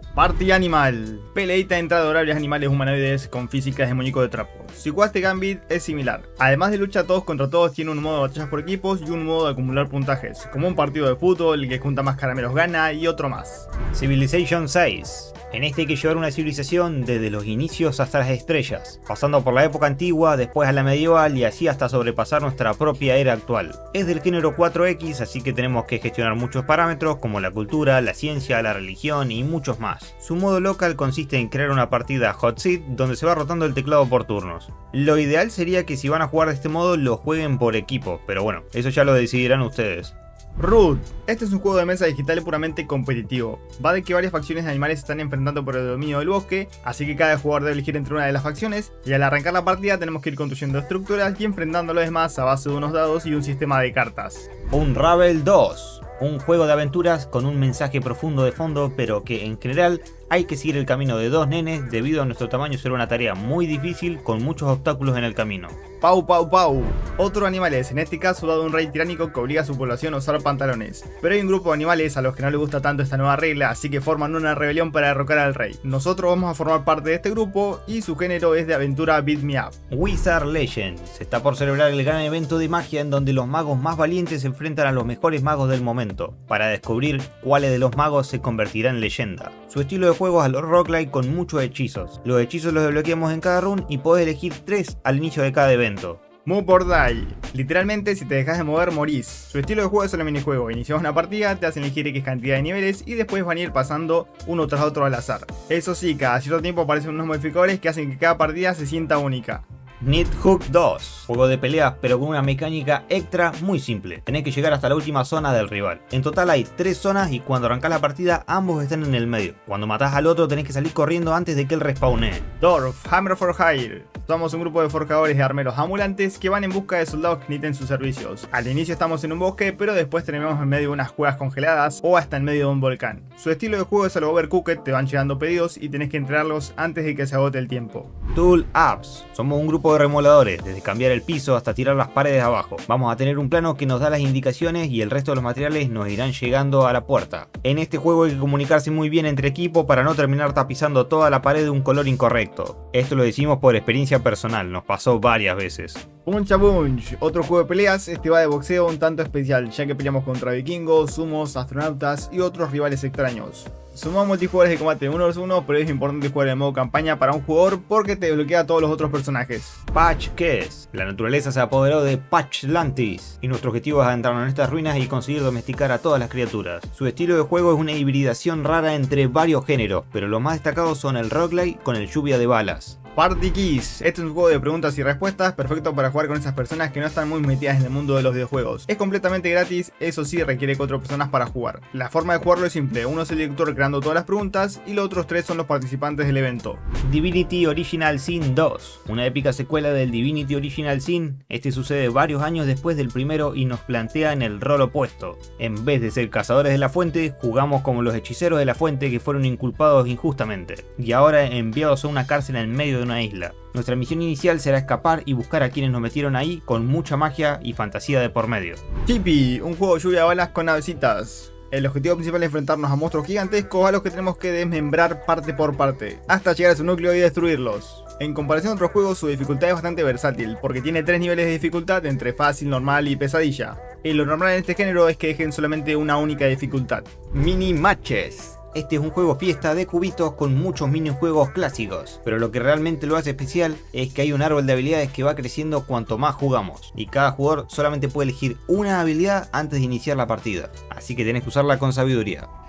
Party Animal. Peleita entre adorables animales humanoides con físicas de muñeco de trapo. Jugaste Gambit es similar. Además de lucha todos contra todos, tiene un modo de batallas por equipos y un modo de acumular puntajes. Como un partido de fútbol, el que junta más caramelos gana y otro más. Civilization 6. En este hay que llevar una civilización desde los inicios hasta las estrellas, pasando por la época antigua, después a la medieval y así hasta sobrepasar nuestra propia era actual. Es del género 4X, así que tenemos que gestionar muchos parámetros como la cultura, la ciencia, la religión y muchos más. Su modo local consiste en crear una partida hot seat donde se va rotando el teclado por Lo ideal sería que si van a jugar de este modo lo jueguen por equipo, pero bueno, eso ya lo decidirán ustedes. Root. Este es un juego de mesa digital puramente competitivo. Va de que varias facciones de animales se están enfrentando por el dominio del bosque, así que cada jugador debe elegir entre una de las facciones, y al arrancar la partida tenemos que ir construyendo estructuras y enfrentando a los demás a base de unos dados y un sistema de cartas. Unravel 2 un juego de aventuras con un mensaje profundo de fondo, pero que en general hay que seguir el camino de dos nenes debido a nuestro tamaño ser una tarea muy difícil con muchos obstáculos en el camino. Pau Pau Pau. Otro animales, en este caso dado un rey tiránico que obliga a su población a usar pantalones. Pero hay un grupo de animales a los que no les gusta tanto esta nueva regla, así que forman una rebelión para derrocar al rey. Nosotros vamos a formar parte de este grupo y su género es de aventura Beat Me Up. Wizard Legends. Está por celebrar el gran evento de magia en donde los magos más valientes se enfrentan a los mejores magos del momento, para descubrir cuáles de los magos se convertirán en leyenda. Su estilo de juego es a los roguelike con muchos hechizos. Los hechizos los desbloqueamos en cada run y podés elegir 3 al inicio de cada evento. Move or Die. Literalmente, si te dejas de mover, morís. Su estilo de juego es solo minijuego. Iniciamos una partida, te hacen elegir X cantidad de niveles y después van a ir pasando uno tras otro al azar. Eso sí, cada cierto tiempo aparecen unos modificadores que hacen que cada partida se sienta única. Need Hook 2, juego de peleas pero con una mecánica extra muy simple. Tenés que llegar hasta la última zona del rival. En total hay 3 zonas y cuando arrancas la partida ambos están en el medio. Cuando matás al otro tenés que salir corriendo antes de que él respawnee. Dorf, Hammer for Hire. Somos un grupo de forjadores de armeros ambulantes que van en busca de soldados que necesiten sus servicios. Al inicio estamos en un bosque, pero después tenemos en medio de unas cuevas congeladas o hasta en medio de un volcán. Su estilo de juego es algo overcooked, te van llegando pedidos y tenés que entrenarlos antes de que se agote el tiempo. Tool Apps. Somos un grupo de remoladores, desde cambiar el piso hasta tirar las paredes abajo. Vamos a tener un plano que nos da las indicaciones y el resto de los materiales nos irán llegando a la puerta. En este juego hay que comunicarse muy bien entre equipo para no terminar tapizando toda la pared de un color incorrecto. Esto lo decimos por experiencia personal, nos pasó varias veces. Puncha Punch, otro juego de peleas, este va de boxeo un tanto especial, ya que peleamos contra vikingos, sumos, astronautas y otros rivales extraños. Sumamos multijugadores de combate 1 vs 1, pero es importante jugar en modo campaña para un jugador porque te bloquea a todos los otros personajes. Patch es? La naturaleza se apoderó de Patchlantis y nuestro objetivo es adentrarnos en estas ruinas y conseguir domesticar a todas las criaturas. Su estilo de juego es una hibridación rara entre varios géneros, pero los más destacados son el roguelike con el lluvia de balas. Party Keys. Este es un juego de preguntas y respuestas perfecto para jugar con esas personas que no están muy metidas en el mundo de los videojuegos. Es completamente gratis, eso sí requiere 4 personas para jugar. La forma de jugarlo es simple, uno es el director creando todas las preguntas y los otros 3 son los participantes del evento. Divinity Original Sin 2, una épica secuela del Divinity Original Sin. Este sucede varios años después del primero y nos plantea en el rol opuesto. En vez de ser cazadores de la fuente, jugamos como los hechiceros de la fuente que fueron inculpados injustamente y ahora enviados a una cárcel en medio de isla. Nuestra misión inicial será escapar y buscar a quienes nos metieron ahí con mucha magia y fantasía de por medio. Chippy, un juego de lluvia de balas con navecitas. El objetivo principal es enfrentarnos a monstruos gigantescos a los que tenemos que desmembrar parte por parte, hasta llegar a su núcleo y destruirlos. En comparación a otros juegos, su dificultad es bastante versátil, porque tiene tres niveles de dificultad entre fácil, normal y pesadilla. Y lo normal en este género es que dejen solamente una única dificultad. Mini Matches. Este es un juego fiesta de cubitos con muchos minijuegos clásicos, pero lo que realmente lo hace especial es que hay un árbol de habilidades que va creciendo cuanto más jugamos, y cada jugador solamente puede elegir una habilidad antes de iniciar la partida, así que tenés que usarla con sabiduría.